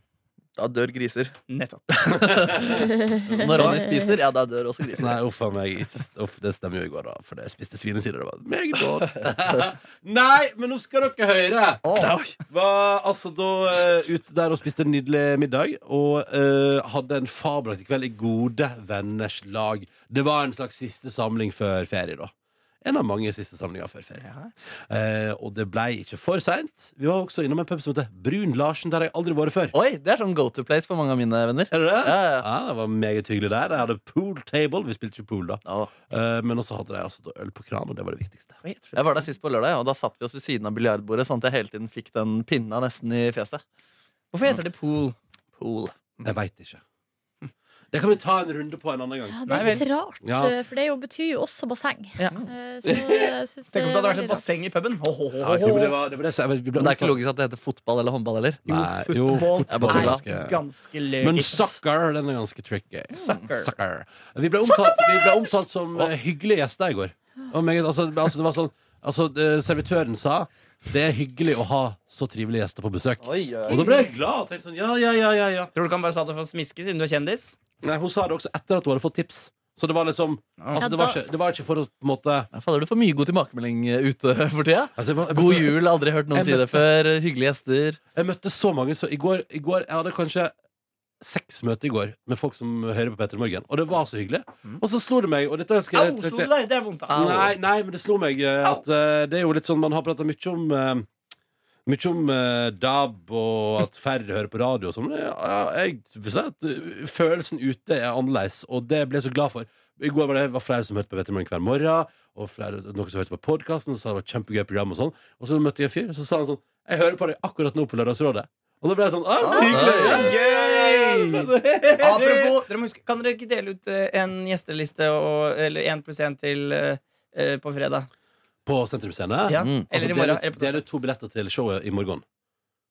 Da dør griser. Nettopp. Når Ronny spiser, ja, da dør også griser. Nei, uff a meg. Uff, det stemmer jo i går, da. For jeg spiste svinesider. Det var meget godt. nei, men nå skal dere høre! Var altså da eh, ute der og spiste en nydelig middag. Og eh, hadde en fabelaktig kveld i gode venners lag. Det var en slags siste samling før ferie, da. En av mange siste samlinger før ferie. Eh, og det blei ikke for seint. Vi var også innom en pub som heter Brun Larsen, der har jeg aldri vært før. Oi, det er sånn go to place for mange av mine venner. Er det det? Ja, ja, ja. Ja, det var meget hyggelig der. De hadde pool table. Vi spilte ikke pool, da. Å, Eh, men også hadde de altså da øl på kran, og det var det viktigste. Jeg var der sist på lørdag, og da satt vi oss ved siden av biljardbordet, sånn at jeg hele tiden fikk den pinna nesten i fjeset. Hvorfor heter det pool? Pool. Jeg veit ikke. Det kan vi ta en runde på en annen gang. Ja, det er litt rart, Ja. eh, for det jo betyr jo også basseng. Ja. Eh, Så jeg syns det Tenk om det er hadde vært et veldig rart. basseng i puben. Ho, ho, ho, Ja, ikke, ho. men det var, det var det, så jeg, vi ble Men det er ikke logisk at det heter fotball eller håndball heller. Nei, Jo, jo, fotball Jeg bare er tulla. ganske- ganske Men løgisk. sucker, den er ganske tricky. Sucker. Sucker. Vi ble omtalt, vi ble omtalt som eh, hyggelige gjester i går. Og meget, altså, det ble- altså, det var sånn, altså, eh, servitøren sa det er hyggelig å ha så trivelige gjester på besøk. Oi, Og da ble jeg glad. og tenkte sånn, ja, ja, ja, ja, ja. Tror du ikke han bare sa det for å smiske, siden du er kjendis? Nei, Hun sa det også etter at hun hadde fått tips. Så det var liksom altså, det, var Ja, da- ikke, det var ikke for å på en måte Fader, du får mye god tilbakemelding eh, ute for tida. altså, jeg var- jeg God møtte- jul, aldri hørt Jeg noen si det før. Hyggelige gjester. Jeg møtte så mange. Så i, går, I går Jeg hadde kanskje seks møter i går med folk som hører på Petter i Morgen, og det var så hyggelig. Og så slo det meg og dette skal Au, jeg- slo du deg? Det Ah. er vondt. da. Au. Nei, nei, men det slo meg eh, Au. at eh, det er jo litt sånn Man har prata mye om eh, mye om eh, DAB og at færre hører på radio og sånn. men Ja, ja, jeg vil si at eh, følelsen ute er annerledes, og det ble jeg så glad for. I går var det var flere som hørte på Petter i Morgen hver morgen, og flere, noen som hørte på podkasten og sa det var et kjempegøy program og sånn. Og så møtte jeg en fyr, og så sa han sånn Jeg hører på deg akkurat nå på Lørdagsrådet. Og da ble jeg sånn Å, så hyggelig! Ja, Oi. ja, det ble så- Gøy! he, he, he. Apropos, dere må huske, kan dere ikke dele ut eh, en gjesteliste og, eller én pluss én til eh, eh, på fredag? På Sentrum Scene. Ja. Mm. Eller i Altså, deler morgen. ut- Eller på- deler ut to billetter til showet i morgen.